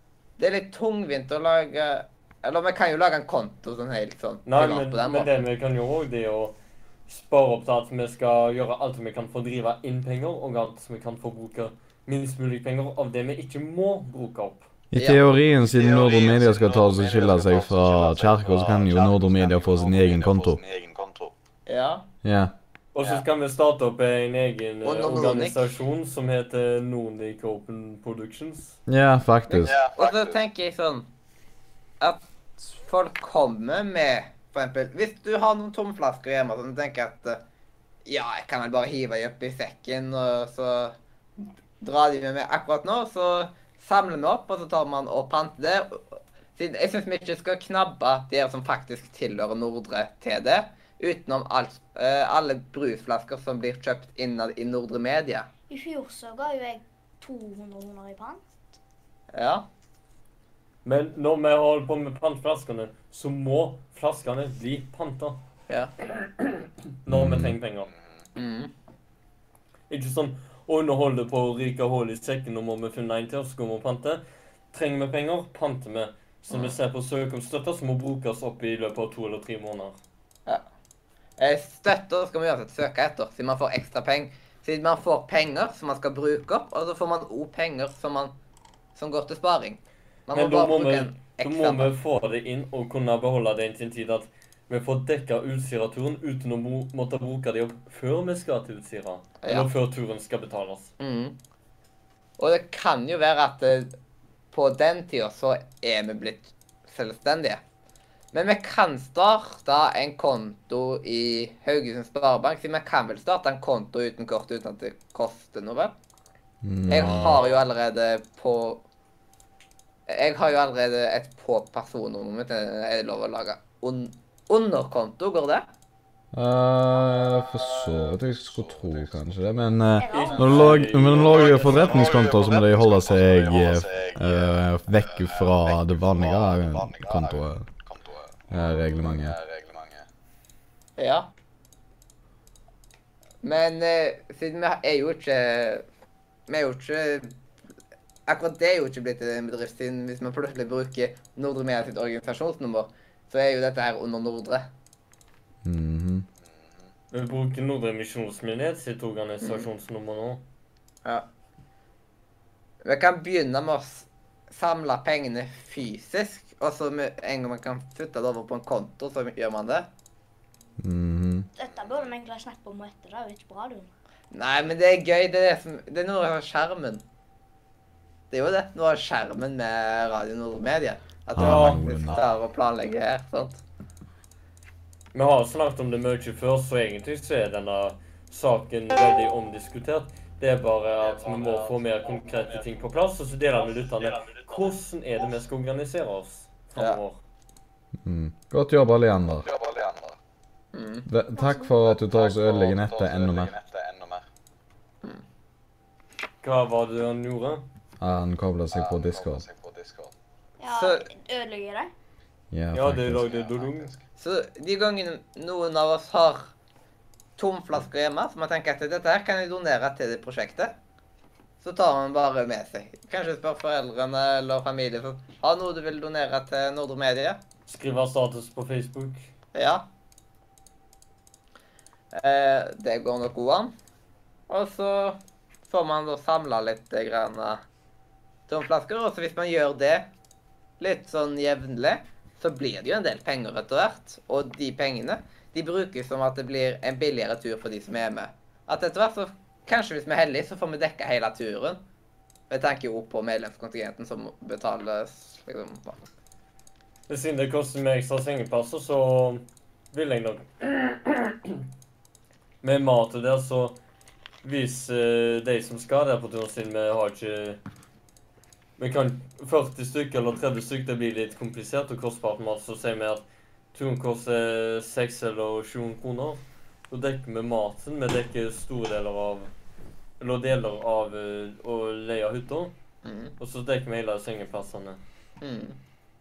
Det er litt tungvint å lage Eller vi kan jo lage en konto sånn helt sånn Nei, privat men, på den men det måten. vi kan gjøre òg, det er å spare opp til at vi skal gjøre alt vi kan for å drive inn penger, og alt vi kan forbruke minst mulig penger av det vi ikke må bruke opp. I teorien, siden Nordre Media altså skal ta oss og skille seg fra kirka, så kan jo Nordre Media få sin egen konto. Sin egen konto. Ja. Ja. Og så Ja. skal vi starte opp en egen eh, Og Nordic. organisasjon som heter Nordic Open Productions. ja, faktisk. Ja, Og så faktisk. tenker jeg sånn At folk kommer med For eksempel, hvis du har noen tomflasker hjemme sånn, tenker jeg at eh, Ja, jeg kan vel bare hive dem oppi sekken, og så dra de med meg akkurat nå. Så samler vi opp, og så tar man og panter det. Siden jeg syns vi ikke skal knabbe de her som faktisk tilhører Nordre til det. Utenom alt, eh, alle brusflasker som blir kjøpt innad i Nordre Media. I fjor så ga jo jeg 200 kroner i pant. Ja. Men når vi holder på med pantflaskene, så må flaskene bli panta. Ja. Når vi trenger penger. Mm. Ikke sånn å nå holder på å ryke hull i sekken, nå må vi finne en til, så skal vi pante. Trenger vi penger, panter vi. Så vi ser på søk om støtte, som må brukes opp i løpet av to eller tre måneder. Eh, Støtter skal man uansett søke etter, siden man får ekstra penger. Siden man får penger som man skal bruke opp, og så får man òg penger som, man, som går til sparing. Man må Men da bare må bruke vi- en Da må ekstra vi få det inn og kunne beholde det inntil en tid at vi får dekka Utsira-turen uten å mo- måtte bruke det opp før vi skal til Utsira. Eller Ja. før turen skal betales. Mm. Og det kan jo være at eh, på den tida så er vi blitt selvstendige. Men vi kan starte en konto i Haugesund Sparebank, siden vi kan vel starte en konto uten kort uten at det koster noe, vel? Jeg har jo allerede på Jeg har jo allerede et på personnummeret mitt. Er det lov å lage un underkonto? Går det? Eh, for så vidt. Jeg skulle tro kanskje det, men eh, Jeg når har du log- men lager jo forretningskonto, så må de holde seg eh, eh, vekk fra det vanlige eh, kontoet. kontoet. eh, reglementet. Eh, reglementet. Ja. Men eh, siden vi er jo ikke Vi er jo ikke Akkurat det er jo ikke blitt en bedrift, siden hvis vi plutselig bruker Nordre Media sitt organisasjonsnummer, så er jo dette her under Nordre. Mhm. Vi bruker Nordre misjonsmyndighet sitt organisasjonsnummer nå. Ja. Vi kan begynne med å s- samle pengene fysisk, og så med en gang man kan flytte det over på en konto, så gjør man det. Mhm. Dette burde vi egentlig ha snakket om etter. Det er jo ikke bra, du. Nei, men det er gøy. Det er, det som, det er noe av skjermen. Det er jo det. Noe av skjermen med Radio Nordre Media. At du Ah, faktisk Jonas. klarer å planlegge her. sant? Vi har snakket om det mye før, så egentlig så er denne saken veldig omdiskutert. Det er bare at vi må få mer konkrete ting på plass, og så deler vi lytterne. Hvordan er det vi skal organisere oss fremover? Mm. Godt jobba, Leander. Det var bare Leander. Mm. Ve- Takk for at du tar oss og ødelegger Takk for nettet at du enda ødelegger mer. nettet enda mer. Hva var det han gjorde? Han kobler seg på Han kobler Discord. seg på Discord. Ja, Så- ødelegger jeg det? Ja, Ja, det faktisk. lagde dodung. faktisk. Så de gangene noen av oss har tomflasker hjemme, så man tenker at dette her kan jeg donere til det prosjektet, så tar man bare med seg. Kanskje spør foreldrene eller familie sånn Har noe du vil donere til Nordre Media? Skrive status på Facebook. Ja. Eh, det går nok god an. Og så får man da samla litt eh, grann eh, tomflasker, og så hvis man gjør det litt sånn jevnlig, så blir det jo en del penger etter hvert. Og de pengene de brukes som at det blir en billigere tur for de som er med. At etter hvert så Kanskje hvis vi er heldige, så får vi dekka hele turen. Jeg tenker jo på medlemskontingenten som betales liksom. Men Siden det koster meg ekstra sengeplasser, så vil jeg nok Med mat og der, så hvis eh, de som skal der på turen sin, vi har ikke Vi kan 40 stykker eller 30 stykker, det blir litt komplisert og kostbart mat, så sier vi at turen koster 6 eller 700 kroner. Da dekker vi maten, vi dekker store deler av Eller deler av eh, å leie hytta, Mm. og så dekker vi hele sengeplassene. Mm.